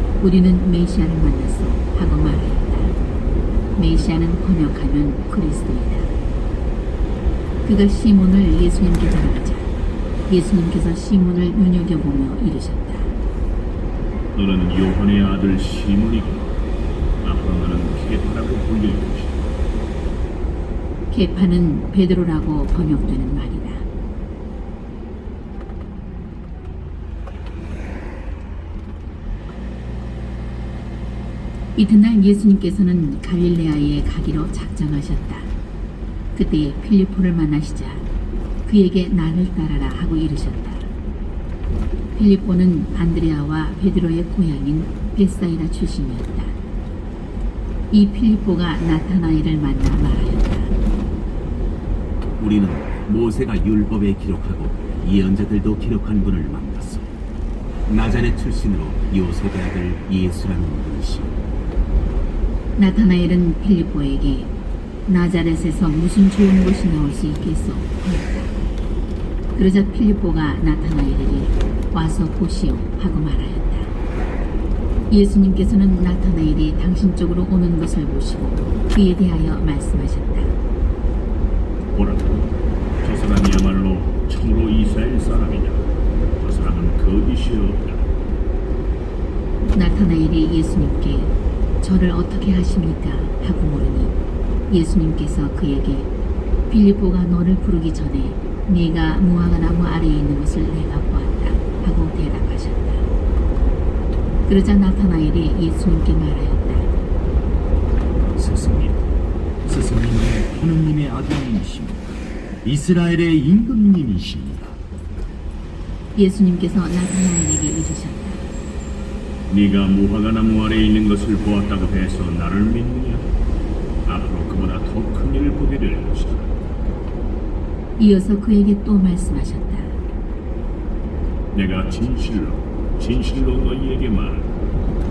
우리는 메시아를 만났어 하고 말하였다. 메시아는 번역하면 그리스도이다. 그가 시몬을 예수님께 데려가자 예수님께서 시몬을 눈여겨보며 이르셨다. 너는 요한의 아들 시몬이고 앞으로 너는 케파라고 불릴 것이다. 계파는 베드로라고 번역되는 말이다. 이튿날 예수님께서는 갈릴레아에 가기로 작정하셨다. 그때 필리포를 만나시자 그에게 나를 따라라 하고 이르셨다. 필리포는 안드레아와 베드로의 고향인 베사이다 출신이었다. 이 필리포가 나타나이를 만나 말하였다. 우리는 모세가 율법에 기록하고 예언자들도 기록한 분을 만났어. 나자렛 출신으로 요셉의 아들 예수라는 분이시. 나타나엘은 필리포에게 나자렛에서 무슨 좋은 것이 나올 수 있겠소? 하였다. 그러자 필리포가 나타나엘에게 와서 보시오 하고 말하였다. 예수님께서는 나타나엘이 당신 쪽으로 오는 것을 보시고 그에 대하여 말씀하셨다. 보라, 저 사람이야말로 참으로 이스라엘 사람이다. 저 사람은 거짓이 없다. 나타나엘이 예수님께 저를 어떻게 하십니까? 하고 물으니 예수님께서 그에게 빌립보가 너를 부르기 전에 네가 무화과 나무 아래에 있는 것을 내가 보았다 하고 대답하셨다. 그러자 나타나엘이 예수님께 말하였다. 스승님, 스승님은 하느님의 아들님이십니다. 이스라엘의 임금님이십니다. 예수님께서 나타나엘에게 이르셨다. 네가 무화과 나무 아래에 있는 것을 보았다고 해서 나를 믿느냐? 앞으로 그보다 더 큰 일을 보게 될 것이다. 이어서 그에게 또 말씀하셨다. 내가 진실로 진실로 너희에게 말한다.